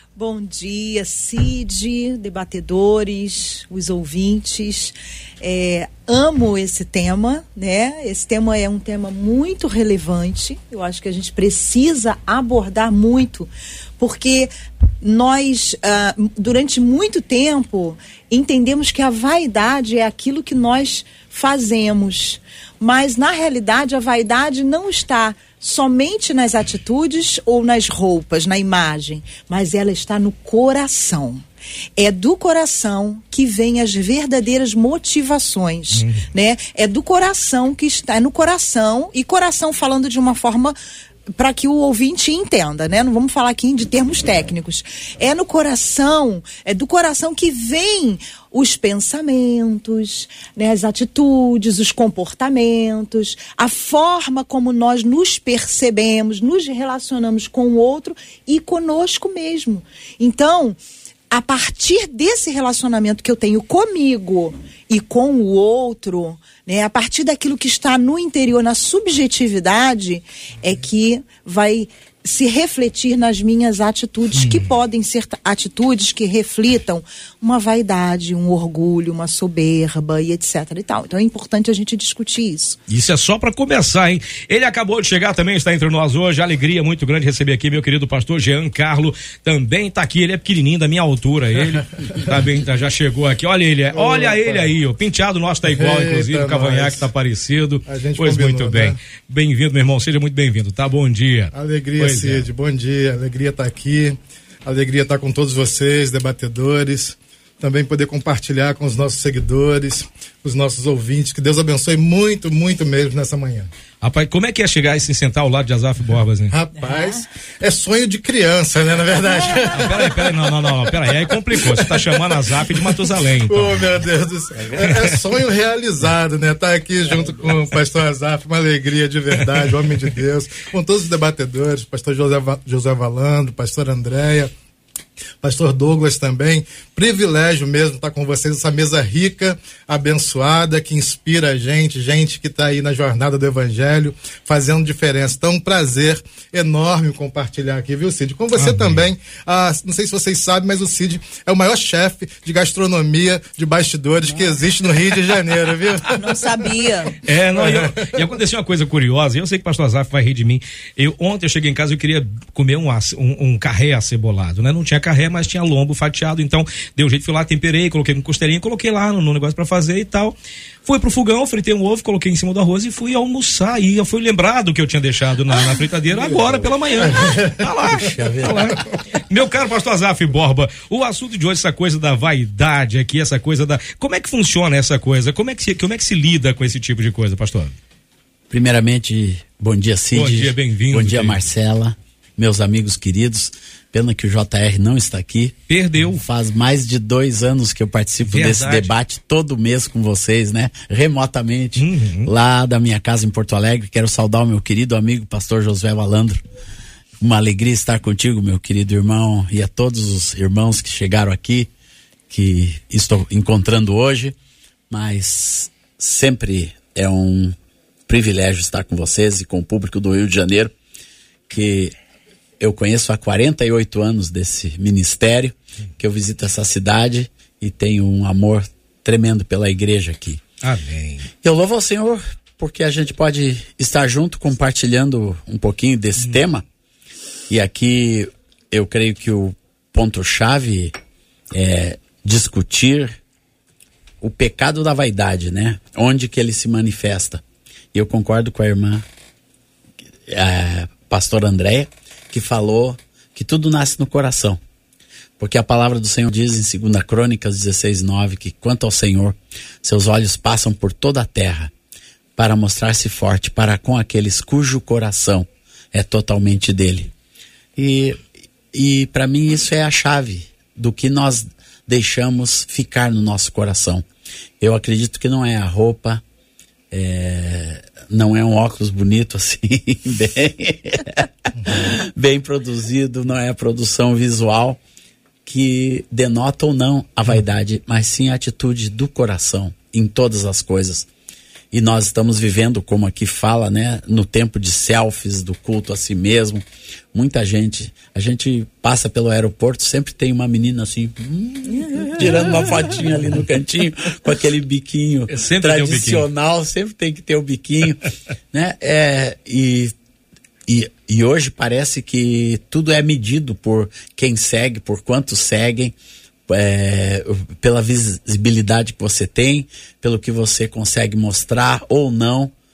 Bom dia, Cid, debatedores, os ouvintes. É, amo esse tema, né? Esse tema é um tema muito relevante. Eu acho que a gente precisa abordar muito, porque nós, uh, durante muito tempo, entendemos que a vaidade é aquilo que nós fazemos. Mas, na realidade, a vaidade não está somente nas atitudes ou nas roupas, na imagem, mas ela está no coração. É do coração que vêm as verdadeiras motivações, uhum. né? É do coração que está, é no coração, e coração falando de uma forma para que o ouvinte entenda, né? Não vamos falar aqui de termos técnicos. É no coração, é do coração que vem os pensamentos, né, as atitudes, os comportamentos, a forma como nós nos percebemos, nos relacionamos com o outro e conosco mesmo. Então, a partir desse relacionamento que eu tenho comigo e com o outro, né, a partir daquilo que está no interior, na subjetividade, é que vai se refletir nas minhas atitudes, hum. que podem ser atitudes que reflitam uma vaidade, um orgulho, uma soberba e etc e tal. Então é importante a gente discutir isso. Isso é só para começar, hein? Ele acabou de chegar também, está entre nós hoje. Alegria muito grande receber aqui meu querido pastor Jean Carlo. Também está aqui, ele é pequenininho da minha altura, ele. tá bem, tá, já chegou aqui. Olha ele, olha Opa. ele aí, o penteado nosso tá igual, Eita inclusive, o cavanhaque tá parecido. pois combinou, muito bem. Né? Bem-vindo, meu irmão, seja muito bem-vindo, tá? Bom dia. Alegria, pois é. Cid, bom dia. Alegria estar tá aqui. Alegria estar tá com todos vocês, debatedores também poder compartilhar com os nossos seguidores, os nossos ouvintes. Que Deus abençoe muito, muito mesmo nessa manhã. Rapaz, como é que é chegar e se sentar ao lado de Azaf Borbas, hein? Rapaz, é sonho de criança, né, na verdade. Não, peraí, peraí, não, não, não, peraí, aí complicou. Você tá chamando Azaf de Matusalém, então. Oh, meu Deus do céu. É, é sonho realizado, né? Tá aqui junto com o pastor Azaf, uma alegria de verdade, homem de Deus, com todos os debatedores, pastor José, José Valando, pastor Andréia, Pastor Douglas também, privilégio mesmo estar com vocês, essa mesa rica, abençoada, que inspira a gente, gente que está aí na jornada do Evangelho, fazendo diferença. Então, um prazer enorme compartilhar aqui, viu, Cid? Com você Amém. também, ah, não sei se vocês sabem, mas o Cid é o maior chefe de gastronomia de bastidores que existe no Rio de Janeiro, viu? Não sabia. É, não, eu, e aconteceu uma coisa curiosa, eu sei que o pastor Azaf vai rir de mim. Eu, ontem eu cheguei em casa e eu queria comer um, um, um carré acebolado, né? Não tinha carré, mas tinha lombo fatiado. Então, deu jeito, fui lá, temperei, coloquei com costelinha, coloquei lá no, no negócio para fazer e tal. Fui pro fogão, fritei um ovo, coloquei em cima do arroz e fui almoçar. E eu fui lembrado que eu tinha deixado na, na fritadeira agora pela manhã. Tá lá, tá lá. Meu caro pastor Azaf Borba, o assunto de hoje, essa coisa da vaidade aqui, essa coisa da. Como é que funciona essa coisa? Como é que se, como é que se lida com esse tipo de coisa, pastor? Primeiramente, bom dia, Cid. Bom dia, bem-vindo. Bom dia, Marcela meus amigos queridos. Pena que o JR não está aqui. Perdeu. Faz mais de dois anos que eu participo Verdade. desse debate todo mês com vocês, né? Remotamente, uhum. lá da minha casa em Porto Alegre. Quero saudar o meu querido amigo, pastor Josué Valandro. Uma alegria estar contigo, meu querido irmão, e a todos os irmãos que chegaram aqui, que estou encontrando hoje. Mas sempre é um privilégio estar com vocês e com o público do Rio de Janeiro, que eu conheço há 48 anos desse ministério, que eu visito essa cidade e tenho um amor tremendo pela igreja aqui. Amém. Eu louvo ao Senhor porque a gente pode estar junto compartilhando um pouquinho desse hum. tema. E aqui eu creio que o ponto-chave é discutir o pecado da vaidade, né? Onde que ele se manifesta. E eu concordo com a irmã a pastora Andréia que falou que tudo nasce no coração. Porque a palavra do Senhor diz em 2 Crônicas 16, 9 que quanto ao Senhor, seus olhos passam por toda a terra para mostrar-se forte para com aqueles cujo coração é totalmente dele. E, e para mim isso é a chave do que nós deixamos ficar no nosso coração. Eu acredito que não é a roupa, é, não é um óculos bonito assim, bem, bem produzido, não é a produção visual que denota ou não a vaidade, mas sim a atitude do coração em todas as coisas. E nós estamos vivendo, como aqui fala, né, no tempo de selfies, do culto a si mesmo. Muita gente, a gente passa pelo aeroporto, sempre tem uma menina assim, hum, tirando uma fotinha ali no cantinho, com aquele biquinho sempre tradicional, tem biquinho. sempre tem que ter o biquinho, né? É, e, e, e hoje parece que tudo é medido por quem segue, por quantos seguem é, pela visibilidade que você tem, pelo que você consegue mostrar ou não,